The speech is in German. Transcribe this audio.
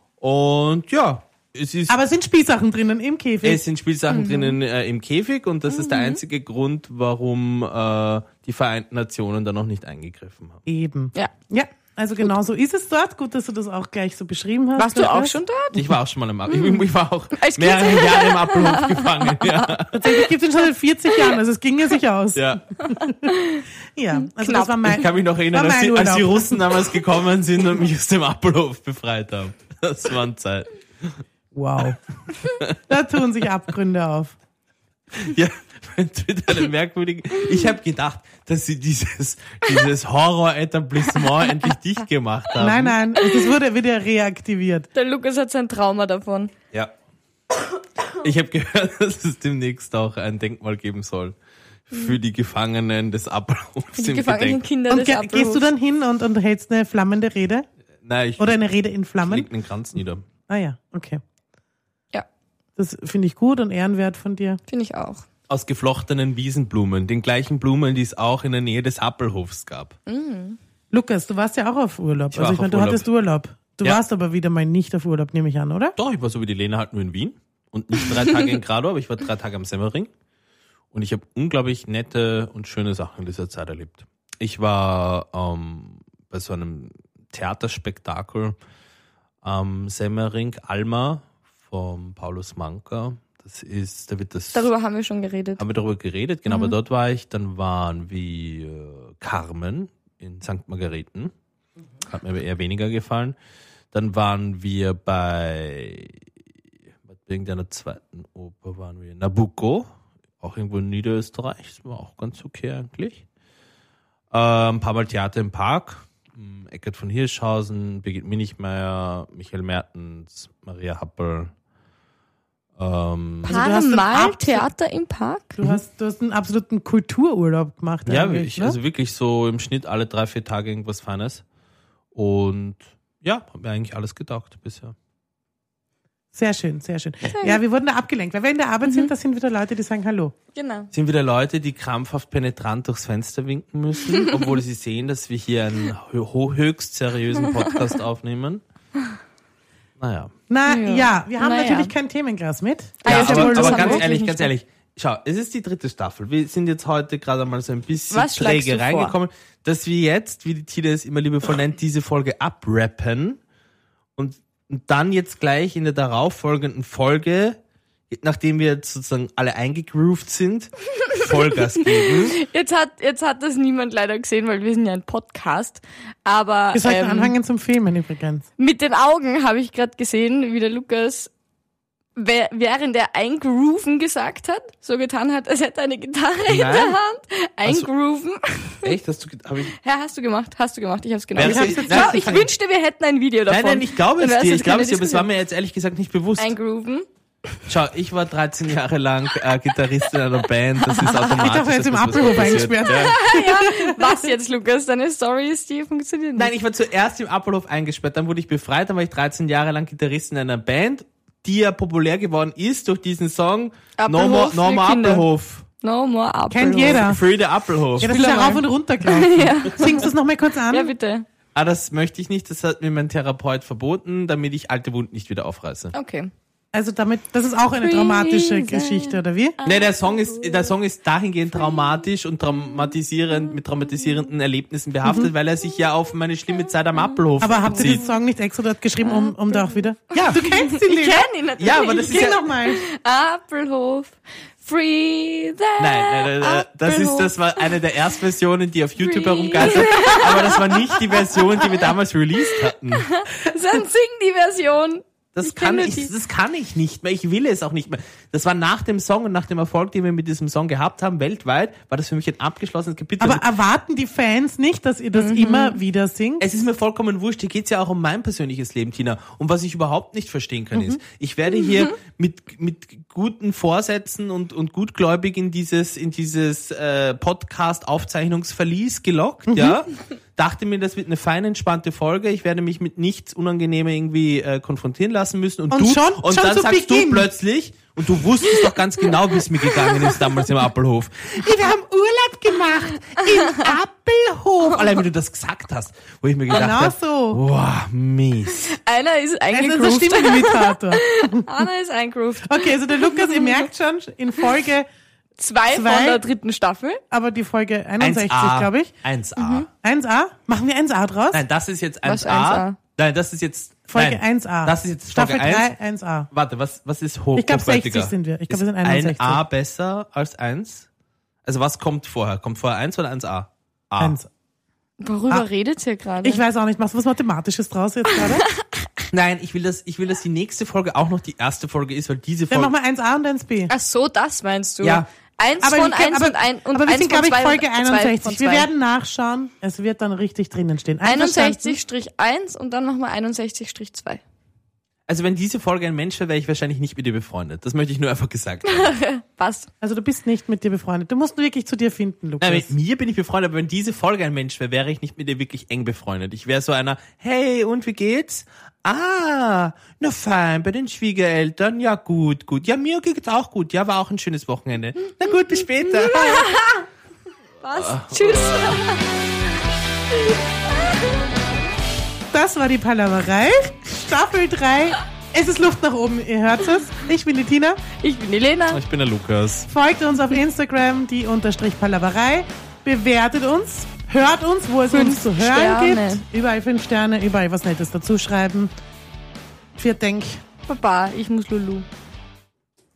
Und ja, es Mhm. ist Aber Mhm. es sind Spielsachen drinnen im Käfig. es sind Spielsachen drinnen äh, im Käfig und das ist Mhm. der einzige Grund, warum äh, die Vereinten Nationen da noch nicht eingegriffen haben. Eben. ja. Ja. Also genau so ist es dort. Gut, dass du das auch gleich so beschrieben hast. Warst du auch Lukas. schon dort? Ich war auch schon mal im Ab Mhm. ich, ich war auch Als Kind. mehrere Jahre im Ablauf gefangen. Ja. Tatsächlich gibt es schon seit 40 Jahren, also es ging ja sich aus. Ja, Ja. also Knapp. das war Ich kann mein... mich noch erinnern, War als mein die, als die Urlaub. Russen damals gekommen sind und mich aus dem Ablauf befreit haben. Das waren Zeiten. Wow. Da tun sich Abgründe auf. Ja, mein Twitter einen merkwürdigen. Ich habe gedacht, dass sie dieses, dieses Horror-Etablissement endlich dicht gemacht haben. Nein, nein, es wurde wieder reaktiviert. Der Lukas hat sein Trauma davon. Ja. Ich habe gehört, dass es demnächst auch ein Denkmal geben soll für die Gefangenen des Ablaufs Die im gefangenen Gedenken. Kinder Und des ge Ablaufs. gehst du dann hin und, und hältst eine flammende Rede? Nein, ich Oder eine Rede in leg Flammen? den Kranz nieder. Ah ja, okay. Ja. Das finde ich gut und ehrenwert von dir. Finde ich auch. Aus geflochtenen Wiesenblumen, den gleichen Blumen, die es auch in der Nähe des Happelhofs gab. Lukas, du warst ja auch auf Urlaub. war also ich auch meine, auf du Urlaub. hattest Urlaub. Du Ja. warst aber wieder mal nicht auf Urlaub, nehme ich an, oder? Doch, ich war so wie die Lena halt nur in Wien und nicht drei Tage in Grado, aber ich war drei Tage am Semmering und ich habe unglaublich nette und schöne Sachen in dieser Zeit erlebt. Ich war ähm, bei so einem Theaterspektakel am Semmering Alma vom Paulus Manka. Das ist, da wird das Darüber haben wir schon geredet. haben wir darüber geredet, genau, aber dort war ich, dann waren wir äh, Carmen in St. Margareten. Hat mir aber eher weniger gefallen. Dann waren wir bei bei irgendeiner zweiten Oper waren wir in Nabucco, auch irgendwo in Niederösterreich, das war auch ganz okay eigentlich. Äh, ein paar Mal Theater im Park, Mm, Eckert von Hirschhausen, Birgit Minichmeier, Michael Mertens, Maria Happel. Ähm, Also du Paar hast einen Mal Abs- Theater im Park? Du, hast, du hast einen absoluten Kultururlaub gemacht. Mhm. Ja, eigentlich, ich, ne? also wirklich so im Schnitt alle drei, vier Tage irgendwas Feines. Und ja, hat mir eigentlich alles getaugt bisher. Sehr schön, sehr schön. Ja, wir wurden da abgelenkt. Weil wir in der Arbeit Mhm. sind, da sind wieder Leute, die sagen Hallo. Genau. Sind wieder Leute, die krampfhaft penetrant durchs Fenster winken müssen, obwohl sie sehen, dass wir hier einen hö- ho- höchst seriösen Podcast aufnehmen. Naja. Na ja, Ja. wir haben Na ja. natürlich kein Themenglas mit. Ah, ja, ja, stimmt, aber das aber haben wir ganz wirklich ehrlich, nicht ganz ehrlich. Schau, es ist die dritte Staffel. Wir sind jetzt heute gerade mal so ein bisschen Was schlägst träge du vor? reingekommen, dass wir jetzt, wie die Tina es immer liebevoll nennt, diese Folge abrappen und, und dann jetzt gleich in der darauffolgenden Folge, nachdem wir jetzt sozusagen alle eingegroovt sind, Vollgas geben. Jetzt hat, jetzt hat das niemand leider gesehen, weil wir sind ja ein Podcast. Aber Wir sollten ähm, anfangen zum Filmen übrigens. mit den Augen habe ich gerade gesehen, wie der Lukas, wer- während er eingrooven gesagt hat, so getan hat, als hätte er eine Gitarre in der Nein. Hand. Also- Eingrooven. Echt? Hast du, ge- hab ich, Ja, hast du gemacht, hast du gemacht, ich habe es genau Wer- gesehen. ich- Ich, nein, glaub, ich wünschte, wir hätten ein Video davon. nein, nein, ich glaube Dann es wär's dir. jetzt Ich glaube keine es dir, aber es war Diskussion. mir jetzt ehrlich gesagt nicht bewusst. Eingrooven. Schau, ich war 13 Jahre lang äh, Gitarrist in einer Band. Das ist automatisch. Ich dachte, jetzt dass im Ah, das was Abgehob passiert. eingesperrt. Ja. Ah, Was jetzt, Lukas? Deine Story ist die funktioniert nicht. Nein, ich war zuerst im Apollo eingesperrt, dann wurde ich befreit, dann war ich 13 Jahre lang Gitarrist in einer Band, die ja populär geworden ist durch diesen Song No Appelhof More, für no more Kinder. Appelhof. no more Apple. Kennt jeder. Free the Appelhof. Ja, das ist Spiel ja einmal. rauf und runter gelaufen. Singst du es nochmal kurz an? Ja, bitte. Ah, das möchte ich nicht, das hat mir mein Therapeut verboten, damit ich alte Wunden nicht wieder aufreiße. Okay. also damit, das ist auch eine dramatische Freezer. Geschichte, oder wie? Nee, der Song ist, der Song ist dahingehend traumatisch und traumatisierend, mit traumatisierenden Erlebnissen behaftet, weil er sich ja auf meine schlimme Zeit am Appelhof Mhm. Aber habt ihr bezieht. den Song nicht extra dort geschrieben, um, um da auch wieder? Ja. Du kennst ihn Ich nicht. kenne ihn natürlich. Genau. Ja, aber das ist Sing ja, nochmal. Appelhof, free the Nein, nein, nein, das ist, Appelhof. das war eine der Erstversionen, die auf YouTube Free. herumgeistert. Aber das war nicht die Version, die wir damals released hatten. Dann sing die Version. Das Ich kann finde ich, die- das kann ich nicht mehr. Ich will es auch nicht mehr. Das war nach dem Song und nach dem Erfolg, den wir mit diesem Song gehabt haben, weltweit, war das für mich ein abgeschlossenes Kapitel. Also Aber erwarten die Fans nicht, dass ihr das Mhm. immer wieder singt? es ist mir vollkommen wurscht, hier geht's ja auch um mein persönliches Leben, Tina. Und was ich überhaupt nicht verstehen kann, Mhm. ist, ich werde hier mit, mit guten Vorsätzen und, und gutgläubig in dieses, in dieses äh, Podcast-Aufzeichnungsverlies gelockt, Mhm. ja. Dachte mir, das wird eine fein entspannte Folge. Ich werde mich mit nichts Unangenehmem irgendwie äh, konfrontieren lassen müssen. Und, Und du schon- und schon dann zu sagst Beginn. du plötzlich, und du wusstest doch ganz genau, wie es mir gegangen ist damals im Appelhof. Wir haben Urlaub gemacht im Appelhof. Allein wie du das gesagt hast, wo ich mir gedacht Genau habe, so. boah, mies. Einer Es ist ist ein eingegroovt. Stimmenimitator. Einer ist eingegroovt. Okay, also der Lukas, ihr merkt schon, in Folge zwei, Zwei? von der dritten Staffel. Aber die Folge 61, glaube ich. Mhm. 1a. 1a? Machen wir 1a draus? Nein, das ist jetzt 1a. Was 1a? Nein, das ist jetzt Folge nein, 1a. Das ist jetzt Staffel Staffel 1. 3, 1a. Warte, was, was ist hoch? Ich glaub, 60 hochwertiger? sind wir. Ich glaub, ist wir sind 61. 1a besser als 1? Also was kommt vorher? Kommt vorher 1 oder 1a? A. 1a. Worüber redet ihr gerade? Ich weiß auch nicht, machst du was Mathematisches draus jetzt gerade? Nein, ich will, dass, ich will, dass die nächste Folge auch noch die erste Folge ist, weil diese Dann Folge... machen wir 1a und 1b. Ach so, das meinst du? Ja. Eins Aber, von ich, eins aber, und ein und aber wir eins sind, von glaube ich, zwei Folge und zwei von 61. Wir zwei. werden nachschauen. Es wird dann richtig drinnen stehen. Einverstanden? 61-1 und dann nochmal 61-2. also wenn diese Folge ein Mensch wäre, wäre ich wahrscheinlich nicht mit dir befreundet. Das möchte ich nur einfach gesagt haben. Passt. Also du bist nicht mit dir befreundet. Du musst wirklich zu dir finden, Lukas. Nein, mit mir bin ich befreundet, aber wenn diese Folge ein Mensch wäre, wäre ich nicht mit ihr wirklich eng befreundet. Ich wäre so einer, hey, und wie geht's? Ah, na fein, bei den Schwiegereltern, ja gut, gut. Ja, mir geht's auch gut, ja, war auch ein schönes Wochenende. Na gut, bis später. Passt. Tschüss. Das war die Palaverei. Staffel 3. Es ist Luft nach oben, ihr hört es. Ich bin die Tina. Ich bin die Lena. Ich bin der Lukas. Folgt uns auf Instagram, die unterstrich Palaverei. Bewertet uns. Hört uns, wo es Fünf uns zu hören Sterne. gibt. Überall fünf Sterne, überall was Nettes dazu schreiben. Viert denk. Baba, ich muss Lulu.